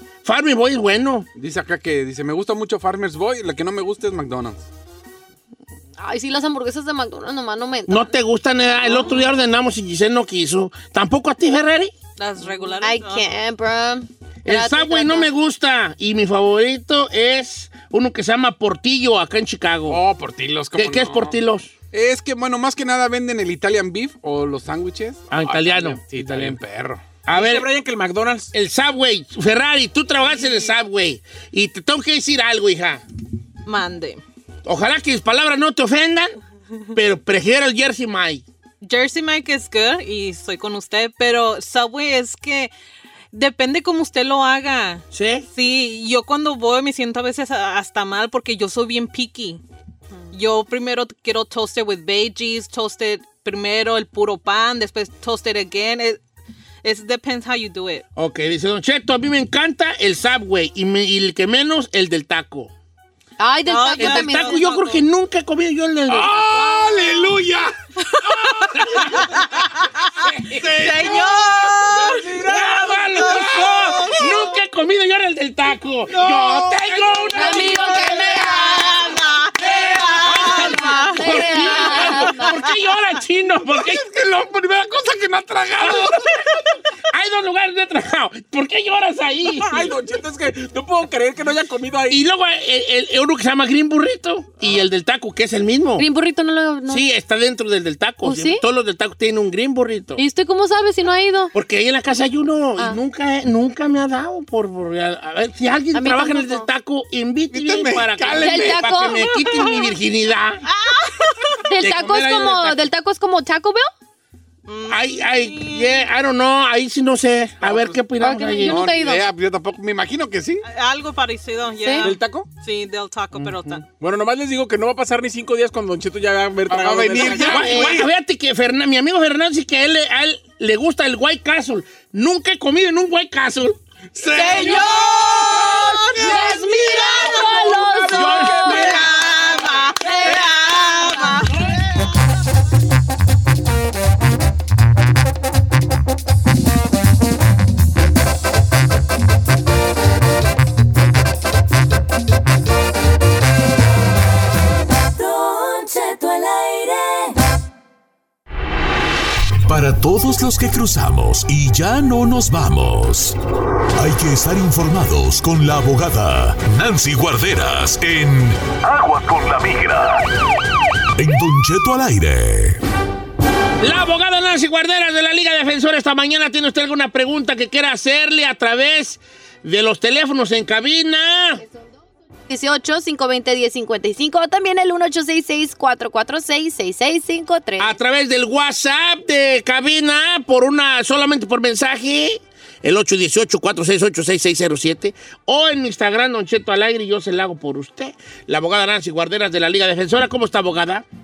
Farmy Boy es bueno. Dice acá que dice, me gusta mucho Farmer's Boy, la que no me gusta es McDonald's. Ay, sí, las hamburguesas de McDonald's nomás no me entran. No te gustan. eh, El otro día ordenamos y Giselle no quiso. Tampoco a ti, Ferrari. Las regulares. I no. can't, bro. El Subway no me gusta. Y mi favorito es uno que se llama Portillo acá en Chicago. Oh, portilos, ¿cómo ¿Qué, qué es no? Portilos? Es que, bueno, más que nada venden el Italian Beef o los sándwiches. Ah, italiano. también. Sí, italiano. perro. A Dice ver, Brian que el McDonald's. el Subway. Ferrari, tú trabajaste en el Subway. Y te tengo que decir algo, hija. Mande. Ojalá que mis palabras no te ofendan, pero prefiero el Jersey Mike. Jersey Mike es good y estoy con usted, pero Subway es que depende cómo usted lo haga. ¿Sí? Sí, yo cuando voy me siento a veces a- hasta mal porque yo soy bien picky. Yo primero quiero toasted with veggies, toasted primero el puro pan, después toasted again. It, it depends how you do it. Ok, dice Don Cheto, a mí me encanta el Subway y, me- y el que menos, el del taco. Ay, del No, taco El yo del también. taco yo creo que nunca he comido yo el del ¡Ah! ¡Aleluya! ¡Señor! ¡Bravo, loco! Nunca he comido yo el del taco. Yo tengo un amigo que me ama. ama, ¿Por me qué? ama. ¿Por qué llora chino? ¿Por qué? Es que la primera cosa que me ha tragado. Hay dos lugares donde he trabajado. ¿Por qué lloras ahí? Ay, Don Cheto, es que no puedo creer que no haya comido ahí. Y luego eh, el, el- uno que se llama Green Burrito y el del taco, que es el mismo. Green burrito no lo... no. Sí, está dentro del del taco. ¿Oh, sí? Todos los del taco tienen un Green Burrito. ¿Y usted cómo sabe si no ha ido? Porque ahí en la casa hay uno Ah. y nunca, nunca me ha dado por... por- a, a ver, si alguien A mí trabaja en el tampoco. taco, invíteme Invíteme, para que, para cáleme. ¿Del taco? que me quiten mi virginidad. Ah, Del de taco comer es ahí en el como... taco. Del taco es como Taco Bell. Ay, ay, yeah, I don't know, ahí sí no sé. A ver, ¿qué opinamos Ok, ahí? Yo nunca he ido. idea, pues yo tampoco, me imagino que sí. Algo parecido, ya. ¿Sí? ¿Del taco? Sí, del taco, pero tan- Bueno, nomás les digo que no va a pasar ni cinco días cuando Don Cheto ya va a haber Va a tragado. venir del ya. taco. Guay- guay, eh, Fíjate que Fernan- mi amigo Fernández sí que a él, a él le gusta el White Castle. Nunca he comido en un White Castle. ¡Señor! ¡Les los dos! Don Cheto al aire. Para todos los que cruzamos y ya no nos vamos, hay que estar informados con la abogada Nancy Guarderas en Aguas con la Migra. En Don Cheto al aire. La abogada Nancy Guarderas de la Liga Defensora esta mañana tiene usted alguna pregunta que quiera hacerle a través de los teléfonos en cabina. 18-520-1055 o también el 1866-446-6653. Ah. a través del WhatsApp de cabina por una solamente por mensaje el 818-468-6607 o en Instagram Don Cheto al aire y yo se la hago por usted. La abogada Nancy Guarderas de la Liga Defensora, ¿cómo está abogada?